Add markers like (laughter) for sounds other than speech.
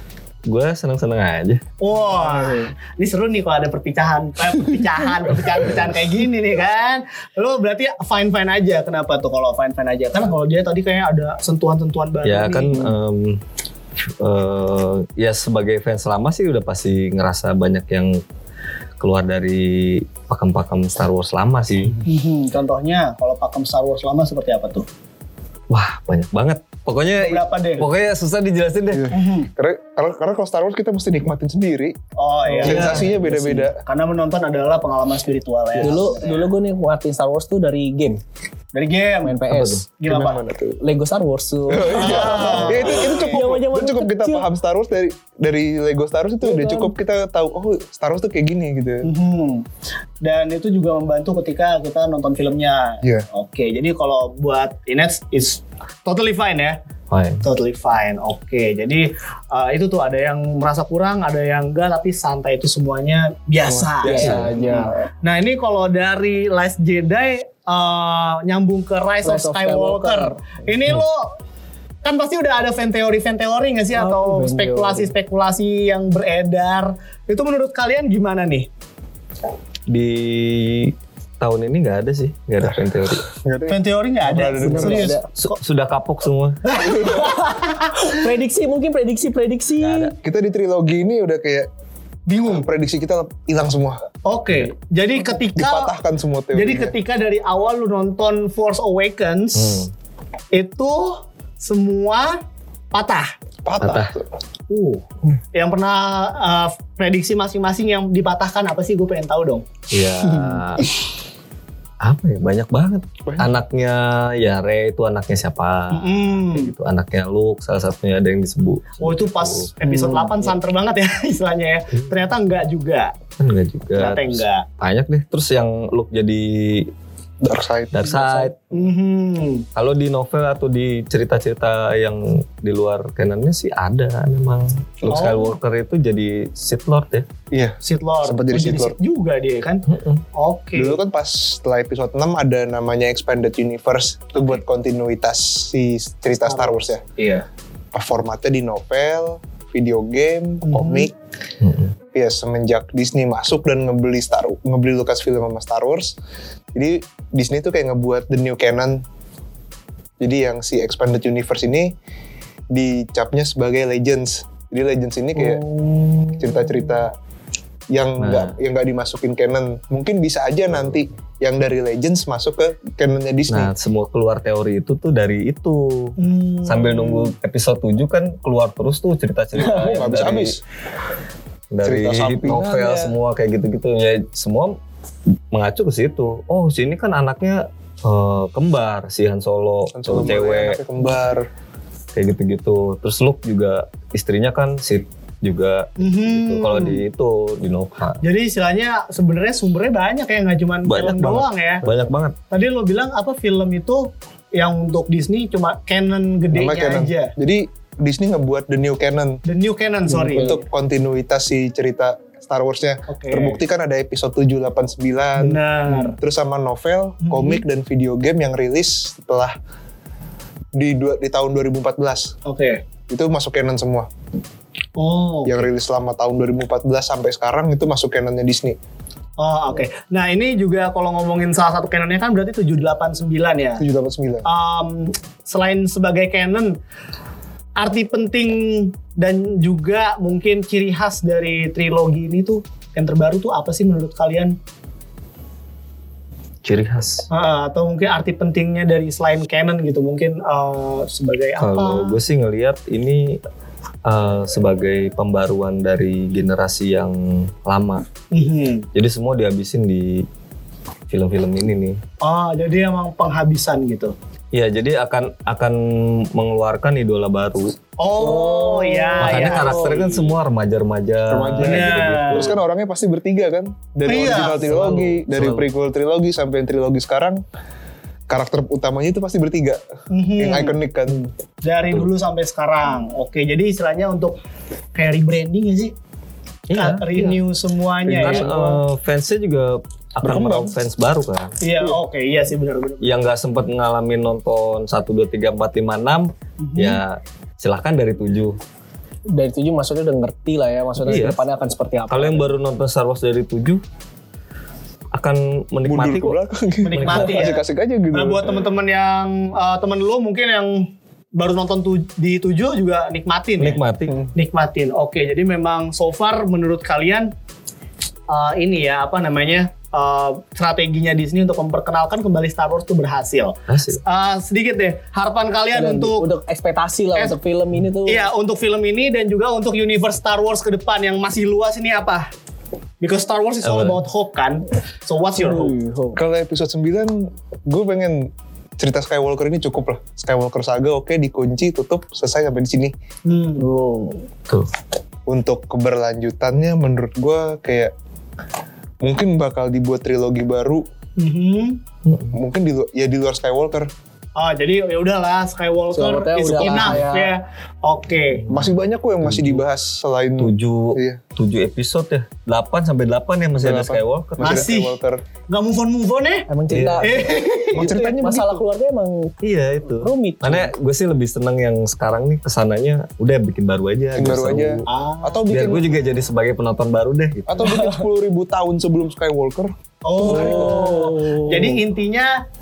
Gue seneng-seneng aja. Wah, ini seru nih kalau ada perpecahan, eh, (laughs) perpecahan, perpecahan, perpecahan kayak gini nih kan. Lu berarti fine fine aja. Kenapa tuh kalau fine fine aja? Karena kalau dia tadi kayak ada sentuhan-sentuhan baru. nih. ya kan em, eh, ya sebagai fans lama sih udah pasti ngerasa banyak yang keluar dari pakem-pakem Star Wars lama sih. Mhm, contohnya kalau pakem Star Wars lama seperti apa tuh? Wah, banyak banget. Pokoknya Berapa deh? pokoknya susah dijelasin Iya. deh. Mhm. Karena, karena, karena kalau Star Wars kita mesti nikmatin sendiri. Oh iya. Sensasinya beda-beda. Karena menonton adalah pengalaman spiritual ya. Dulu dulu gue nih nguatin Star Wars tuh dari game, dari game main tuh? PS. gila Gimana pak. Ah. mana tuh? Lego Star Wars tuh. (laughs) Iya. ya itu itu cukup Jaman-jaman itu cukup kita kecil. paham Star Wars dari dari Lego Star Wars itu udah cukup kita tahu oh Star Wars tuh kayak gini gitu. Mhm. Dan itu juga membantu ketika kita nonton filmnya. Iya. Oke, jadi kalau buat Ines is totally fine ya. Fine. Totally fine. Oke, jadi uh, itu tuh ada yang merasa kurang, ada yang enggak, tapi santai itu semuanya biasa. biasa Ya. aja. Nah ini kalau dari Last Jedi eh, nyambung ke Rise, Rise of of Skywalker. Ini lo kan pasti udah ada fan teori fan teori nggak sih Aduh, atau fan spekulasi spekulasi yang beredar. Itu menurut kalian gimana nih? Di tahun ini nggak ada sih, nggak ada fan teori. Nggak ada. Fan teori nggak ada. Nggak ada, nggak Serius. ada. Su- sudah kapok semua. Prediksi mungkin prediksi prediksi. Kita di trilogi ini udah kayak bingung prediksi kita hilang semua. Oke. Jadi ketika Dipatahkan semua teori. jadi ketika dari awal lu nonton Force Awakens Hmm. itu semua patah. patah. Uh. Yang pernah uh, prediksi masing-masing yang dipatahkan apa sih? Gue pengen tahu dong. Ya apa ya banyak banget. Anaknya ya Rey itu anaknya siapa? Kayak Mm. gitu anaknya Luke salah satunya ada yang disebut. Oh itu pas episode 8 santer banget ya (laughs) istilahnya ya. Ternyata enggak juga. kan enggak Ternyata juga. Terus enggak. Banyak deh. Terus yang Luke jadi Dark Side. Dark Side. Mhm. Kalau di novel atau di cerita-cerita yang di luar canonnya sih ada memang. Oh. Luke Skywalker itu jadi Sith Lord ya. Iya. Sith Lord. Sempat jadi Oh, Sith Lord. Sith juga dia kan. Oke. Dulu kan pas setelah episode 6 ada namanya Expanded Universe itu buat kontinuitas si cerita Star Wars ya. Iya. Formatnya di novel, video game, komik. Mm-mm. Ya semenjak Disney masuk dan ngebeli Star ngebeli Lucasfilm sama Star Wars. Jadi Disney tuh kayak ngebuat the new canon. Jadi yang si Expanded Universe ini dicapnya sebagai Legends. Jadi Legends ini kayak cerita-cerita yang Nah. nggak yang nggak dimasukin canon mungkin bisa aja nanti yang dari Legends masuk ke canonnya Disney Nah, semua keluar teori itu tuh dari itu. Hmm. Sambil nunggu episode 7 kan keluar terus tuh cerita-cerita (laughs) nggak yang habis dari- habis dari Cerita sampingan novel ya. semua kayak gitu-gitu ya semua mengacu ke situ. Oh, sini kan anaknya eh, kembar si Han Solo, Solo ya. cewek kembar kayak gitu-gitu. Terus Luke juga istrinya kan Sith juga Mhm. gitu. Kalau di itu di Nova Jadi istilahnya sebenarnya sumbernya banyak ya nggak cuma film Banyak banget. doang ya. banyak banget. Tadi lo bilang apa film itu yang untuk Disney cuma canon gedenya Namanya canon. aja. jadi Disney ngebuat the new canon The new canon sorry. untuk kontinuitas si cerita Star Wars-nya Oke. terbukti kan ada episode 789 Benar. terus sama novel, Mhm. komik dan video game yang rilis setelah di dua, di tahun 2014 Oke. itu masuk canon semua Oh. yang rilis selama tahun 2014 sampai sekarang itu masuk canonnya Disney. Oh, Iya. oke. Nah, ini juga kalau ngomongin salah satu canonnya kan berarti 789 ya. 789. Um, selain sebagai canon, arti penting dan juga mungkin ciri khas dari trilogi ini tuh yang terbaru tuh apa sih menurut kalian? Ciri khas. Ah, atau mungkin arti pentingnya dari selain canon gitu mungkin eh, sebagai Kalau apa? gue sih ngelihat ini eh, sebagai pembaruan dari generasi yang lama. Mhm. Jadi semua dihabisin di film-film ini nih. Oh, jadi emang penghabisan gitu. Iya, jadi akan akan mengeluarkan idola baru. Oh, ya Makanya ya. karakternya kan semua remaja-remaja. Ah, iya. Remaja. gitu-gitu. Terus kan orangnya pasti bertiga kan Iya, dari original selalu, trilogi, dari selalu. prequel trilogi sampai yang trilogi sekarang karakter utamanya itu pasti bertiga Mhm. yang ikonik kan. dari dulu sampai sekarang. Oke, jadi istilahnya untuk kayak rebranding ya sih, Iya, Ka- renew semuanya Kan ya. eh, fansnya juga akan Iya, Berkembang. meraup fans baru kan. Iya, oke, iya sih benar-benar. Yang nggak sempat ngalamin nonton 1, 2, 3, 4, 5, 6, Mhm. ya silahkan dari 7. dari tujuh maksudnya udah ngerti lah ya maksudnya Iya. depannya akan seperti apa Kalau yang baru nonton Star Wars dari 7, akan Mundur menikmati ke kok. belakang. Menikmati ya. (laughs) Asik-asik aja gitu. Nah, buat temen-temen yang eh, temen lu mungkin yang baru nonton tu- di tujuh juga nikmatin. ya? Menikmati. Iya. Nikmatin. Oke, jadi memang so far menurut kalian eh, ini ya apa namanya? eh, strateginya Disney untuk memperkenalkan kembali Star Wars itu berhasil. Hasil. Eh, sedikit deh harapan kalian Dan untuk untuk ekspektasi lah Iya, Eh, untuk film ini tuh Iya, untuk film ini dan juga untuk universe Star Wars ke depan yang masih luas ini apa? Because Star Wars is all Apa? about hope kan. So what's your hope? Wih, oh. Kalau episode 9 gue pengen cerita Skywalker ini cukup lah. Skywalker saga oke dikunci, tutup, selesai sampai di sini. Hmm. Wow. Tuh. Untuk keberlanjutannya menurut gue kayak mungkin bakal dibuat trilogi baru Mhm. mungkin di lu- ya di luar Skywalker Oh, jadi ya udahlah Skywalker Skywalker is udah enough kayak- ya. Oke. masih banyak kok yang masih dibahas selain 7 Iya. 7 episode ya. 8 sampai 8 ya masih ada Delapan. Skywalker. masih, ada Masih. Skywalker Gak move on move on ya? (laughs) emang cerita Iya. (laughs) Emang ceritanya masalah keluarga emang Iya itu. rumit Makanya gue sih lebih seneng yang sekarang nih kesananya udah bikin baru aja. gitu. Bikin biar baru seru. aja. Ah. atau bikin Biar gue juga jadi sebagai penonton baru deh. Gitu. atau bikin sepuluh ribu tahun sebelum Skywalker Oh. Jadi intinya